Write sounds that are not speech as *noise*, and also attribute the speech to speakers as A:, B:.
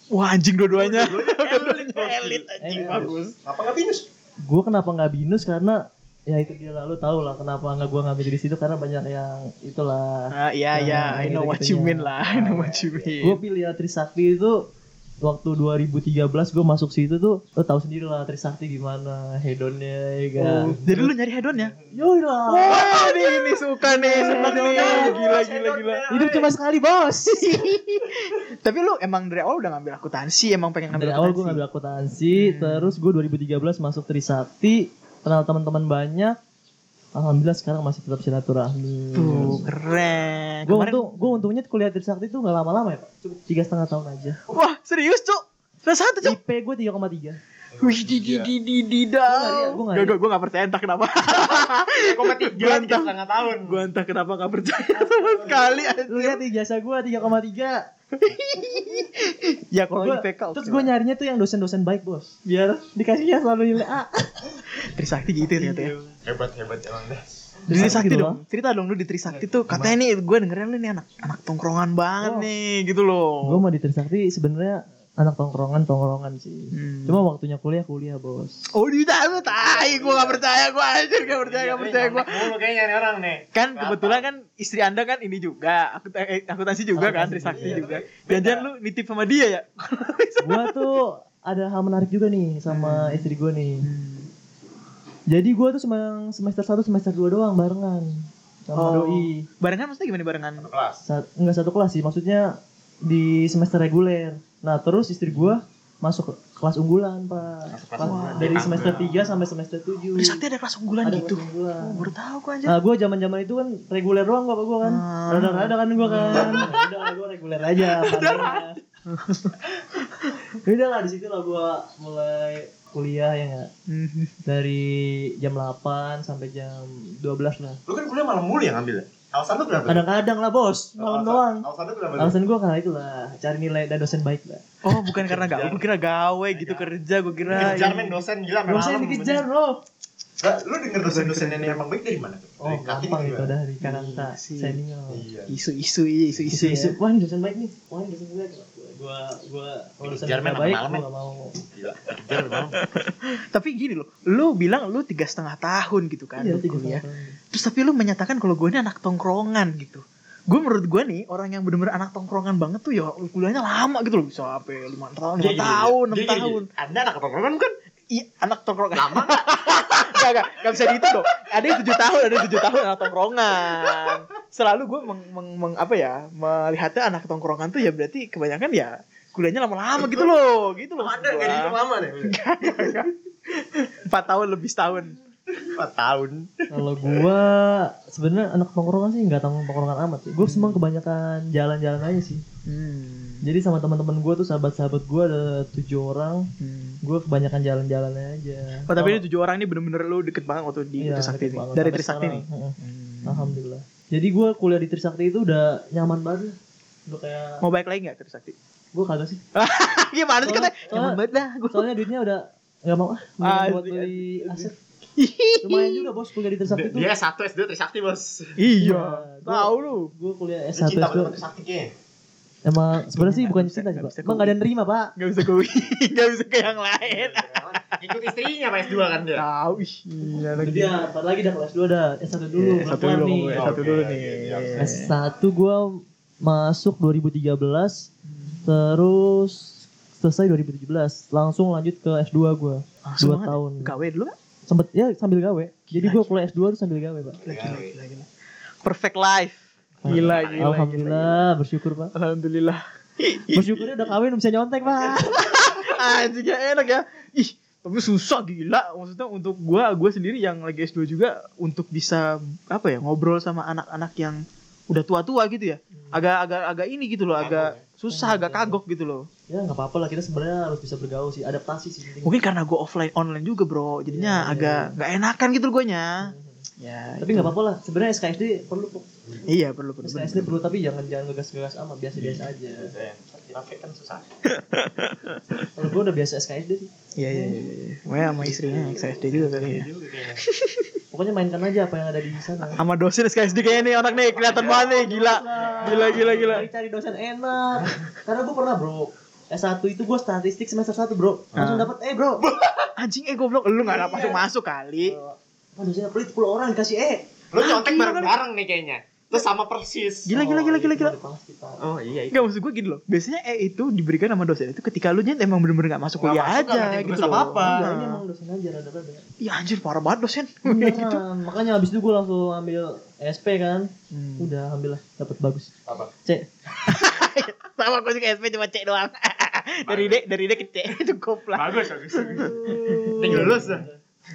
A: Wah anjing dua-duanya.
B: elit, *laughs* elit.
A: Anjing
C: Elit.
A: bagus.
B: Apa nggak binus?
C: gue Eh, kenapa nggak Binus karena ya itu dia lalu tau lah kenapa nggak gue ngambil di situ karena banyak yang itulah
A: Ah, iya iya,
C: Nah,
A: I know what you
C: gitu-gitunya.
A: mean Oh. lah, I know what you
C: gue
A: mean.
C: pilih ya Trisakti itu waktu 2013 gue masuk situ tuh lo tahu sendiri lah Trisakti gimana hedonnya ya kan
A: Jadi lu nyari hedon ya?
C: Yoi lah.
A: Wah, ini, ini suka nih, suka nih.
C: Hedonnya.
A: Gila, gila, gila.
C: hidup cuma sekali *laughs* bos
A: Tapi lu emang dari awal udah ngambil akuntansi, emang pengen ngambil
C: dari awal gue
A: akuntansi?
C: ngambil akuntansi
A: Hmm.
C: terus gue 2013 masuk Trisakti kenal teman-teman banyak alhamdulillah sekarang masih tetap silaturahmi
A: Tuh, keren.
C: gue
A: Kemarin-
C: untung gue untungnya kuliah Trisakti tuh nggak lama-lama ya pak cuma tiga setengah tahun aja
A: Wah, serius, Cuk? Kelas satu, Cuk.
C: IP gue 3,3
A: Wih, di di di di di dah.
C: Gua nggak liat, gua nggak
A: Gak,
C: liat.
A: gua gua nggak percaya entah
C: *laughs*
A: kenapa.
B: Koma tiga, tiga
A: Ganteng.
B: setengah tahun.
A: gua entah kenapa nggak percaya *laughs* sama sekali.
C: lu lihat di jasa gue 3,3
A: *laughs* Ya kalau
C: Gua-
A: di PK. oke
C: terus
A: lah. Iya.
C: gue nyarinya tuh yang dosen-dosen baik bos biar dikasih ya selalu nilai
A: *laughs*
C: A
A: Trisakti gitu ternyata
C: Iya,
A: ya.
B: Hebat hebat emang dah.
A: Di Trisakti
C: Gitu
A: dong. Cerita dong lu di Trisakti tuh katanya nih gue dengerin lu nih anak anak tongkrongan banget
C: Oh.
A: nih gitu loh.
C: gue mau di Trisakti sebenarnya anak tongkrongan tongkrongan sih
A: Hmm.
C: cuma waktunya kuliah kuliah bos
A: Oh di dalam tai gue gak percaya gue anjir gak percaya gak percaya gue.
B: Iya, Mulu kayaknya nih orang nih.
A: Kan kebetulan kan istri anda kan ini juga akut- eh, akuntansi juga kan Trisakti
B: Iya,
A: juga.
B: tapi beda.
A: Jangan-jangan lu nitip sama dia ya?
C: gue tuh ada hal menarik juga nih sama istri gue nih
A: Hmm.
C: jadi gue tuh semang- semester 1 semester 2 doang barengan sama
A: Oh.
C: doi
A: Barengan maksudnya gimana barengan?
B: Satu kelas.
C: Sat- nggak satu kelas sih maksudnya di semester reguler nah terus istri gue masuk ke kelas unggulan pak
B: Masuk kelas
C: Pas-
B: unggulan.
C: dari
B: Di
C: semester
B: tangga.
C: 3 sampai semester 7
A: Trisakti ada kelas unggulan
C: Ada
A: gitu.
C: kelas unggulan.
A: Oh, baru tahu gue anjir.
C: Nah, gue zaman zaman itu kan reguler doang bapak gue kan.
A: Ah.
C: Rada-rada kan gue kan. Udah, gue reguler aja. pandainya. Udah lah di situ lah gue mulai kuliah ya nggak?
A: Hmm.
C: dari jam 8 sampai jam 12 lah.
B: Lu kan kuliah malam mulu ya ngambil. Alasan lu kenapa?
C: Kadang-kadang lah bos, malam doang.
B: Alasan lu kenapa?
C: Alasan gue karena itulah cari nilai dan dosen baik lah.
A: Oh bukan karena gawe, gue kira gawe gitu kerja, gue kira.
B: Dikejar men dosen gila memang.
C: Dosen dikejar Oh, loh.
B: Lah, Lu denger dosen-dosen yang emang baik dari mana? tuh?
C: Oh
B: Dari kaki
C: gampang itu
B: gimana?
C: dari Karanta
A: Iya sih.
C: senior.
B: Iya.
A: Isu-isu, isu-isu.
C: Isu-isu,
A: ya.
C: wah ini dosen baik nih, wah ini dosen baik. Gue, gue, dosen
B: Dikejar, men,
C: nggak baik,
B: malam-malam, men.
C: gue gak mau.
B: Gila. Dikejar bang.
A: Tapi gini loh, lu bilang lu tiga setengah tahun gitu kan,
C: Iya,
A: lu
C: tiga
A: kuliah.
C: tahun.
A: Terus tapi lu menyatakan kalau gue ini anak tongkrongan gitu. Gue menurut gue nih orang yang bener-bener anak tongkrongan banget tuh ya kuliahnya lama gitu loh bisa sampai lima tahun, lima
B: Iya, iya,
A: tahun, enam
B: iya. Iya, iya, iya.
A: tahun.
B: Anda anak tongkrongan kan?
A: Iya anak tongkrongan. *laughs*
B: Lama nggak?
A: Gak, gak, gak bisa dihitung dong. Ada yang tujuh tahun, ada yang tujuh tahun anak tongkrongan. Selalu gue meng, meng- meng- apa ya melihatnya anak tongkrongan tuh ya berarti kebanyakan ya kuliahnya lama-lama gitu loh, gitu loh.
B: Anda
A: maksud
B: nggak
A: gua.
B: dihitung lama nih.
A: *laughs* Empat tahun lebih setahun.
B: Empat tahun.
C: Kalau gua sebenarnya anak tongkrongan sih nggak tanggung tongkrongan amat sih. Gua semang kebanyakan jalan-jalan aja sih.
A: Hmm.
C: Jadi sama teman-teman gua tuh sahabat-sahabat gua ada tujuh orang.
A: Hmm.
C: Gua kebanyakan jalan-jalan aja.
A: Oh, tapi ini tujuh orang ini bener-bener lu deket banget waktu di
C: Iya,
A: Trisakti
C: deket
A: nih.
C: banget.
A: Dari
C: Sampai
A: Trisakti nih.
C: sekarang, heeh.
A: Hmm.
C: Alhamdulillah. Jadi gua kuliah di Trisakti itu udah nyaman banget. Udah kayak
A: Mau balik lagi gak *laughs* Trisakti?
C: gua kagak sih.
A: Ah, Gimana sih katanya?
C: Soalnya-
A: Nyaman banget dah gue.
C: Soalnya duitnya udah nggak mau ah mendingan
A: Ah,
C: buat
A: iya.
C: beli
A: *laughs*
C: aset. Lumayan juga bos kuliah di Trisakti tuh.
B: Dia S1, S2, Trisakti bos.
A: Iya.
C: Iya, gua-
A: Tahu lu.
C: Gua kuliah
B: Dia
C: S1
B: cinta
C: S2.
B: sama Trisakti kayaknya.
C: Emang sebenarnya sih
A: Nggak
C: bukan
A: bisa,
C: cinta sih
A: nggak
C: pak.
A: bisa
C: Emang nggak ada yang nerima pak.
A: Gak bisa ke *laughs* gak bisa ke yang lain.
B: Ikut istrinya Pak S2 kan dia.
A: Tahu ih. Iya
C: Itu
A: lagi.
C: dia, ntar lagi dah kelas 2 dah, S1 dulu,
A: Iya, satu
C: kelas ya, kelar
A: dulu,
C: nih.
A: ngomongin satu dulu
B: Oke,
A: nih. Eh,
B: iya, iya.
C: S1 gua masuk 2013, terus selesai 2017, langsung lanjut ke S2 gua.
A: Langsung
C: Dua
A: banget ya.
C: tahun.
A: Gawe dulu kan?
C: Sempet ya sambil gawe. Jadi gua kuliah S2 tuh sambil gawe, Pak.
A: Lagi, lagi, lagi. Perfect life.
C: Gila,
A: Gila, gila, gila.
C: Alhamdulillah, bersyukur, Pak.
A: Alhamdulillah.
C: Bersyukurnya udah kawin bisa nyontek, Pak.
A: Anjingnya enak ya. Ih, tapi susah gila. Maksudnya untuk gua, gua sendiri yang lagi S2 juga untuk bisa apa ya ngobrol sama anak-anak yang udah tua-tua gitu ya.
C: Hmm.
A: Agak-agak agak ini gitu loh, agak susah, agak kagok gitu loh.
C: Ya nggak apa-apa lah, kita sebenarnya harus bisa bergaul sih, adaptasi sih. penting.
A: Mungkin karena gua offline online juga, Bro. Jadinya
C: Iya, iya,
A: agak
C: iya.
A: nggak enakan gitu loh guanya. Ya,
C: Tapi nggak apa-apa lah, sebenarnya SKSD perlu, Pak.
A: Iya, perlu perlu. perlu.
C: SKSD perlu tapi jangan jangan ngegas-ngegas amat, biasa-biasa aja.
B: Pakai kan susah.
C: *laughs* Kalau gua udah biasa SKSD sih.
A: Iya iya iya. iya. Makanya sama istrinya XSD
C: Iya.
A: juga kali ya.
B: Juga Gitu, kayaknya.
C: Pokoknya mainkan aja apa yang ada di sana.
A: Sama dosen XSD kayaknya nih anak nih kelihatan banget nih gila. Gila gila gila.
C: Cari dosen enak. Karena gue pernah bro. S1 itu gue statistik semester 1 bro.
A: Ah.
C: Langsung dapat eh bro.
A: Anjing eh goblok lu
C: Iya.
A: enggak masuk masuk kali.
C: Oh. Wah dosennya pelit 10 orang dikasih eh.
B: Lu nyontek
A: Gila,
B: bareng-bareng nih kayaknya. Terus sama persis.
A: Gila, gila, gila, gila, gila.
B: Oh iya.
A: Enggak maksud gue gini loh. Biasanya E itu diberikan sama dosen itu ketika lu nyet emang bener-bener gak masuk
B: Nggak
A: kuliah
B: masuk,
A: aja
B: nggak ngerti
A: gitu
B: tugas
A: loh.
B: apa-apa.
A: Iya.
C: Enggak, ini emang dosen aja rada-rada.
A: Iya anjir parah banget *laughs* dosen. Kayak gitu.
C: Beneran. Makanya abis itu gue langsung ambil SP kan.
A: Hmm.
C: Udah alhamdulillah dapat bagus.
B: Apa?
C: C.
A: Sama gue juga SP cuma cek doang. *laughs* dari D dari D ke C *laughs* cukup lah.
B: Bagus, bagus. Tinggi lulus dah.